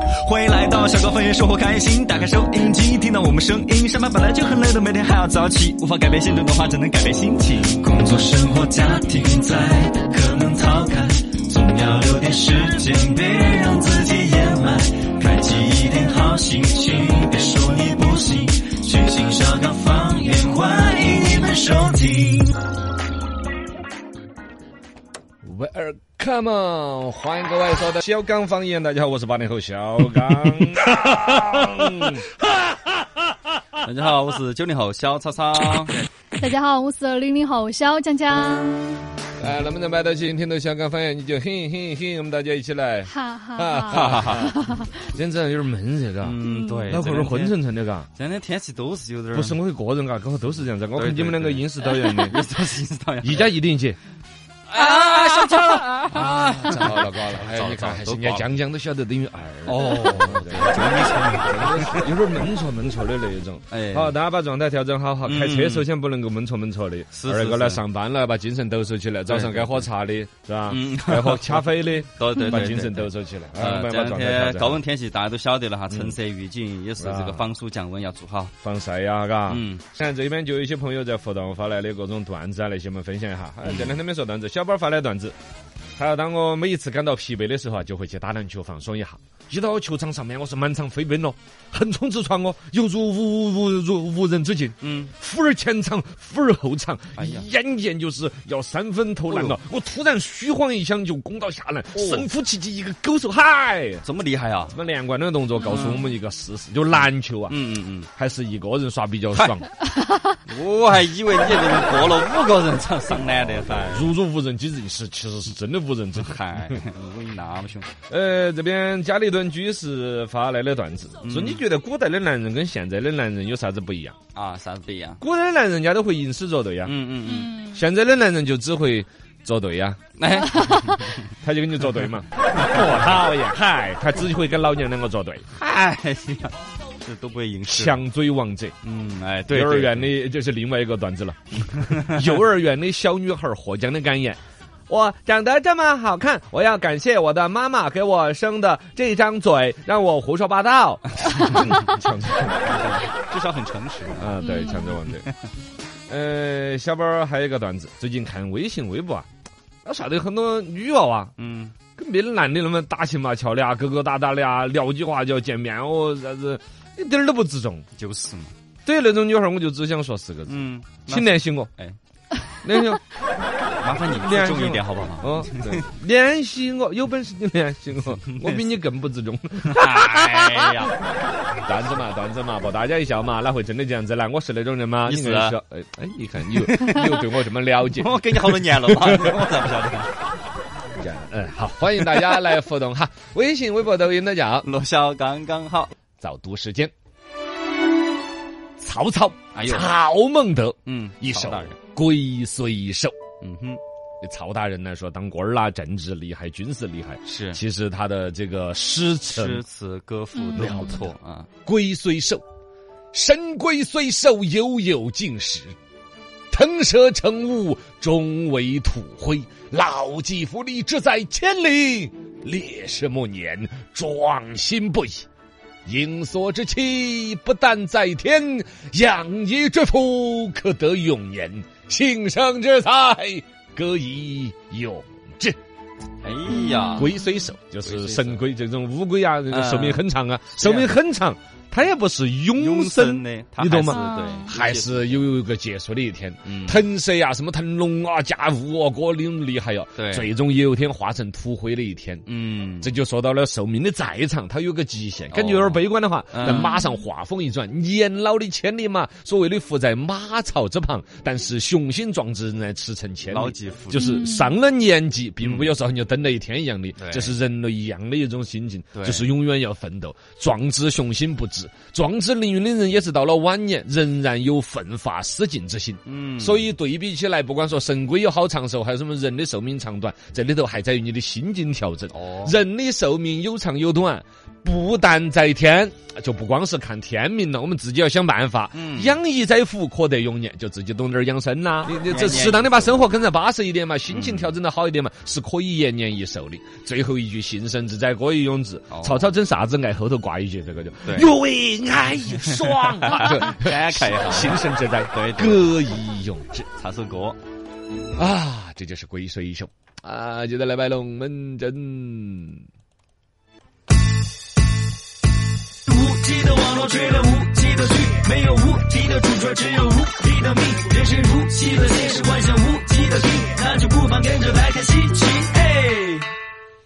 天生活开心，打开收音机，听到我们声音。上班本来就很累的，每天还要早起，无法改变现状的话，只能改变心情。工作、生活、家庭在，可能逃开，总要留点时间，别让自己掩埋。开启一点好心情，别说你不行，全新小岗方言，欢迎你们收听。 Welcome，on，欢迎各位收到小刚方言。大家好，我是八零后小刚。大家好，我是九零后小超超。大家好，我是零零后小江江。嗯来，能不能买到钱？听到小刚方言你就嘿嘿嘿，我们大家一起来。哈哈哈哈，哈哈！今天早上有点闷热，嘎，嗯，对，脑壳有点昏沉沉的，嘎。这两天天气都是有点儿不是我一个人，嘎，刚好都是这样子。我对看对你们两个对阴湿导演的，也是都是阴到呀。一加一等于几？啊，想错了啊！糟了糟了，哎，糟你看了还都是人家挂了江江都晓得等于二。哦，有点闷错闷错的那一种。哎好，大家把状态调整好哈。嗯开车首先不能够闷错闷错的。是二是个呢，是上班了把精神抖擞起来，早上该喝茶的是吧嗯？该喝 咖啡的，对对对把对精神对抖擞起来。啊，呃，把这两状态调天整高好温。天气大家都晓得了哈，橙色预警也是这啊个防暑降温要做好。防晒呀，嘎。嗯，看这边就有一些朋友在互动发来的各种段子啊，那些我们分享一下。嗯哎，这两天没说段子，小宝发来段子。还有，当我每一次感到疲惫的时候啊，就会去打篮球放松一下。一到球场上面，我是满场飞奔咯，横冲直撞哦，犹如无无如无人之境。嗯，忽而前场，忽而后场，哎呀眼见就是要三分投篮了。我突然虚晃一枪就攻到下篮，神乎其技，一个勾手，嗨！这么厉害啊！这么连贯的动作告诉我们一个事实，就篮球啊，嗯嗯还是一个人耍比较爽，嗯，我还以为你这个过了五个人才上篮的，嗨如入无人之境是其实是真的无人之境。嗨，我你那么凶，呃，这边加利顿居士发来的段子，说你觉得古代的男人跟现在的男人有啥子不一样？啊，啥子不一样？古代的男人家都会吟诗作对呀，嗯嗯嗯，嗯，现在的男人就只会作对呀。哎，他就跟你作对 嘛。我讨厌，嗨，他只会跟老娘两个作对。哎呀，这都不会赢事。强追王者，嗯，哎，对，幼儿对园的这是另外一个 段子了。幼儿园的小女孩获奖的感言。我长得这么好看，我要感谢我的妈妈给我生的 这张嘴，让我胡说 八道。强追至少很诚实。啊，对，强追王者。呃，小宝儿还有一个段子，最近看微信、微博啊，那上头很多女娃娃嗯，跟别的男的那么打情骂俏的啊，勾勾搭搭的啊，聊几话就要见面哦，啥子一点儿都不自重。就是嘛。对于那种女孩儿，我就只想说四个字：嗯，请联系我。哎，联系我，麻烦你们两注重句一点好不好？哦， 对，联系我，有本事你联系 我，我比你更不自重。 哎呀，段子嘛，段子嘛，博大家一笑嘛，哪会真的这样子呢？我是那种人吗？你是硬是说哎哎，你看你又你又对我这么了 解，我跟你好多年了嘛， 我咋不晓得？嗯，好，欢迎大家来互动哈，微信、微博、抖音都叫罗小刚刚好。早读时间。曹操，哎呦，曹孟德，嗯，一首曹大人，龟虽寿。嗯哼，曹大人来说，当官儿啦，政治厉害，军事厉害，是其实他的这个诗诗词词歌赋嗯都不错啊。 “龟虽寿，神龟虽寿，犹有竟时。腾蛇乘雾，终为土灰。老骥伏枥，志在千里。烈士暮年，壮心不已。应所之期，不但在天，养怡之福，可得永年。幸生之才，可以永志。”嗯哎呀，龟虽寿，就是神龟这种乌龟啊，这个嗯寿命很长啊，这寿样命很长，它也不是永永生生，呢，他你懂吗还是对，还是有一个结束的一天。嗯，腾蛇呀，什么腾龙啊、驾雾啊，各种厉害呀，对最终也有一天化成土灰的一天。嗯，这就说到了寿命的再长，它有个极限。感觉有哦点悲观的话，嗯那马上话锋一转，年老的千里马，所谓的伏在马槽之旁，但是雄心壮志仍然驰骋千里老。骥伏枥，就是上了年纪，并不有时候你就等了一天一样的嗯对，这是人类一样的一种心境，对就是永远要奋斗，壮志雄心不止，壮志凌云的人也是到了晚年仍然有奋发思进之心。嗯，所以对比起来，不管说神龟有好长寿，还有什么人的寿命长短，这里头还在于你的心境调整。哦，人的寿命有长有短，不但在天，就不光是看天命了，我们自己要想办法。嗯养怡在福，可得永年，就自己懂点儿养生啦。你你这延年适当的把生活跟着巴适一点嘛，心情调整的好一点嘛，嗯是可以延年益寿的。最后一句“幸甚至哉，歌以咏志哦”，曹操整啥子爱后头挂一句这个就对“若为安逸爽”，啊就感慨一下，幸甚至哉，对 对歌以咏志。唱首歌，啊，这就是龟水手啊！接着来摆龙门阵。无极的网络追了无极的剧，没有无敌的主角，只有无敌的命。人生如戏的现实，幻想无极的病，那就不妨跟着来看稀奇。哎，